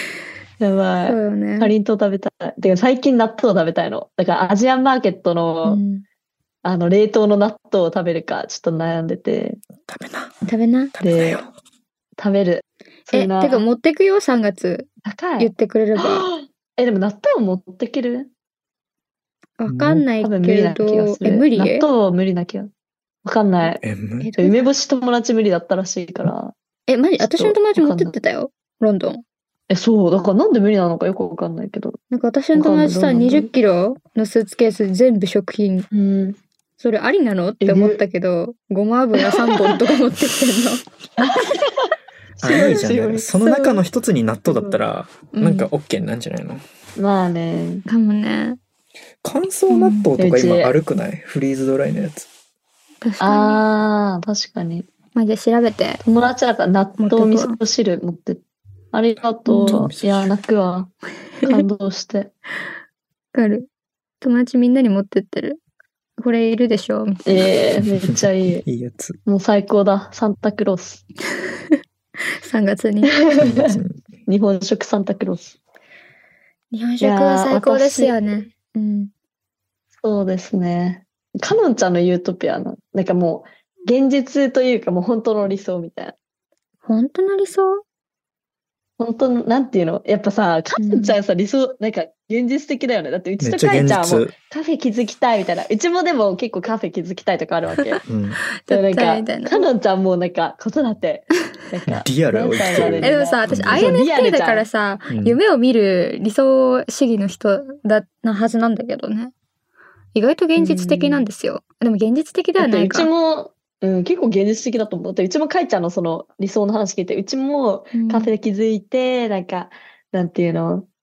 やばそうい。よねかりんとう食べたい。てか最近納豆食べたいの。だからアジアンマーケットの、うんあの、冷凍の納豆を食べるか、ちょっと悩んでて。食べな。食べな食べなよ。食べる。そえれなてか持ってくよ3月高言っい。てくれればえ、でも納豆持ってけるわかんない多け分無理れな気がどす、る。え、無理納豆は無理な気が。わかんない。え、むえどう梅干し友達無理だったらしいから。え、マジちょっと私の友達持ってってたよ、ロンドン。え、そう。だからなんで無理なのかよくわかんないけど。なんか私の友達さ、わかんないロンドン20キロのスーツケース全部食品、うん。それありなのって思ったけど、ごま油3本とか持ってきてん あ、いいじゃない。その中の一つに納豆だったら、の。なんかうオッケーなんじゃないのまあね。かもね。乾燥納豆とうんか今うちあるくないフリーズドライのやつ。確かに。ああ、確かに。まあ、じゃあ調べて。友達だから納豆持味ってこ噌汁持って。ありがと納豆う味い噌。汁や、泣くわ。感動して。わかる。友達みんなに持ってってる。これいるでしょみ たい ええめっちゃいい。いいやつ。もう最高だ。サンタクロース。な。3月に。日本食サンタクロース。日本食は最高ですよね。うん。そうですね。かのんちゃんのユートピアの、なんかもう、現実というかもう本当の理想みたいな。本当の理想本当の、なんていうのやっぱさ、かのんちゃんさ、理想、なんか現実的だよね。だってうめちっとちゃかい現ちゃんはもう実。カフェ気づきたいみたいな。うちもでも結構カフェ気づきたいとかあるわけ。うん。、でも絶対みたないんなか、かのんちゃんもなんか子育て、なんか リアルを生きてえ、うんでる。もさ、私うん INFP だからさ、うん夢を見る理想主義の人だなはずなんだけどね意外と現実的なんですよ、でも現実的ではなだっていうかちも、うん、結構現実的だと思う。だってうちもかいちゃんのその理想の話聞いて、うちもうんカフェで気づいて、なんか、なんていうの、